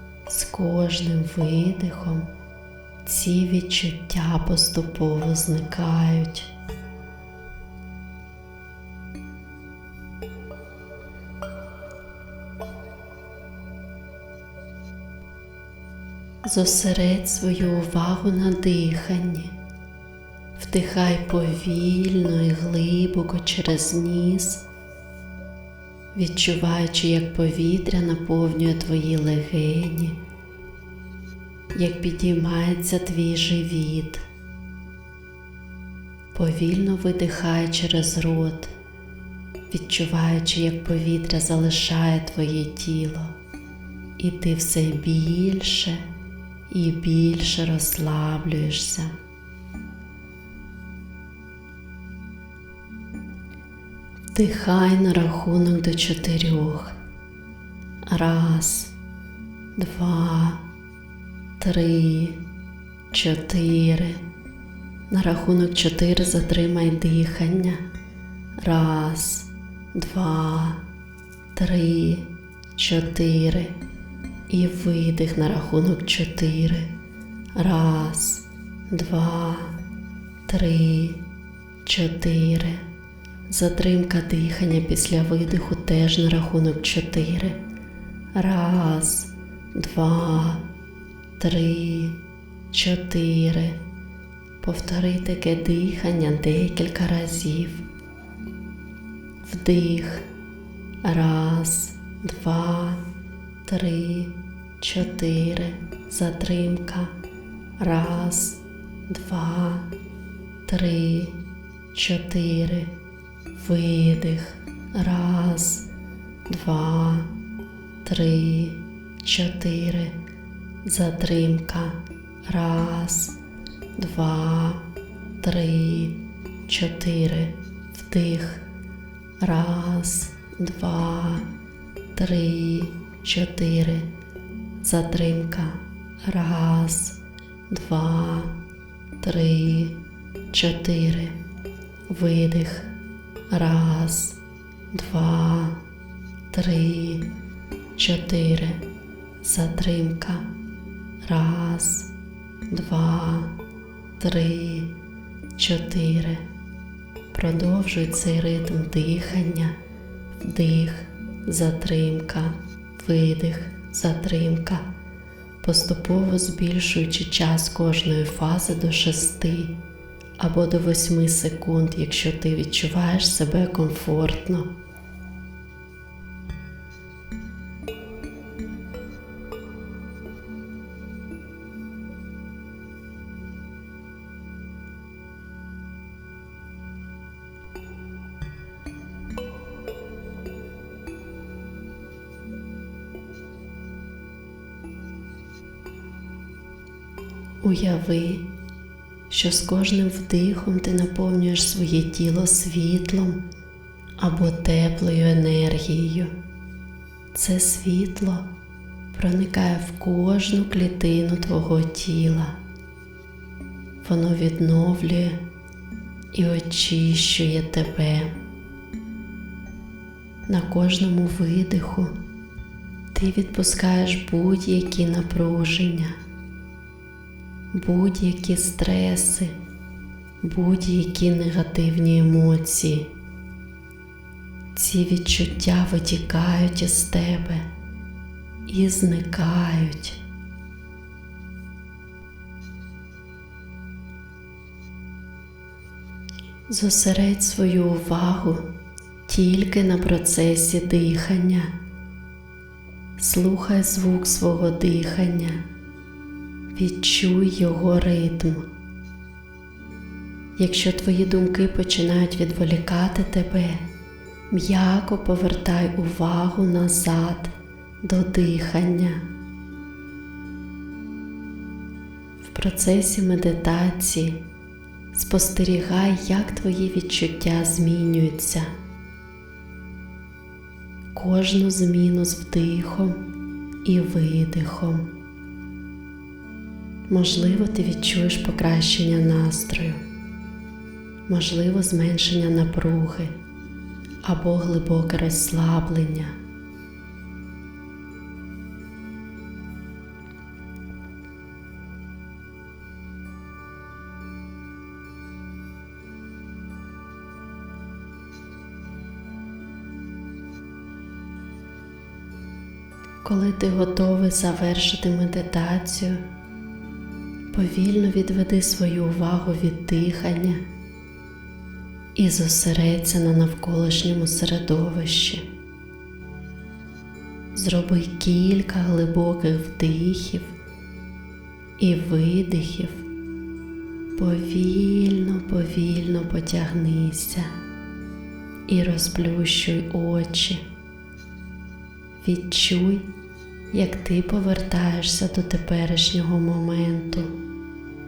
з кожним видихом ці відчуття поступово зникають. Зосередь свою увагу на диханні, вдихай повільно і глибоко через ніс, відчуваючи, як повітря наповнює твої легені, як підіймається твій живіт, повільно видихай через рот, відчуваючи, як повітря залишає твоє тіло, і ти все більше і більше розслаблюєшся. Вдихай на рахунок до чотирьох. Раз, два, три, чотири. На рахунок чотири затримай дихання. Раз, два, три, чотири. І видих на рахунок чотири. Раз, два, три, чотири. Затримка дихання після видиху теж на рахунок чотири. Раз, два, три, чотири. Повтори таке дихання декілька разів. Вдих. Раз, два, три, чотири. Затримка. Раз, два, три, чотири. Видих. Раз, два, три, чотири. Затримка. Раз, два, три, чотири. Вдих. Раз, два, три, чотири. Затримка. Раз, два, три, чотири. Видих. Раз, два, три, чотири. Затримка. Раз, два, три, чотири. Продовжуй цей ритм дихання. Вдих, затримка, видих, затримка. Поступово збільшуючи час кожної фази до 6 або до 8 секунд, якщо ти відчуваєш себе комфортно. Уяви, що з кожним вдихом ти наповнюєш своє тіло світлом або теплою енергією. Це світло проникає в кожну клітину твого тіла. Воно відновлює і очищує тебе. На кожному видиху ти відпускаєш будь-які напруження будь-які стреси, будь-які негативні емоції. Ці відчуття витікають із тебе і зникають. Зосередь свою увагу тільки на процесі дихання. Слухай звук свого дихання. Відчуй його ритм. Якщо твої думки починають відволікати тебе, м'яко повертай увагу назад до дихання. В процесі медитації спостерігай, як твої відчуття змінюються. Кожну зміну з вдихом і видихом. Можливо, ти відчуєш покращення настрою, можливо, зменшення напруги або глибоке розслаблення. Коли ти готовий завершити медитацію, повільно відведи свою увагу від дихання і зосередься на навколишньому середовищі. Зроби кілька глибоких вдихів і видихів. Повільно, повільно потягнися і розплющуй очі. Відчуй, як ти повертаєшся до теперішнього моменту.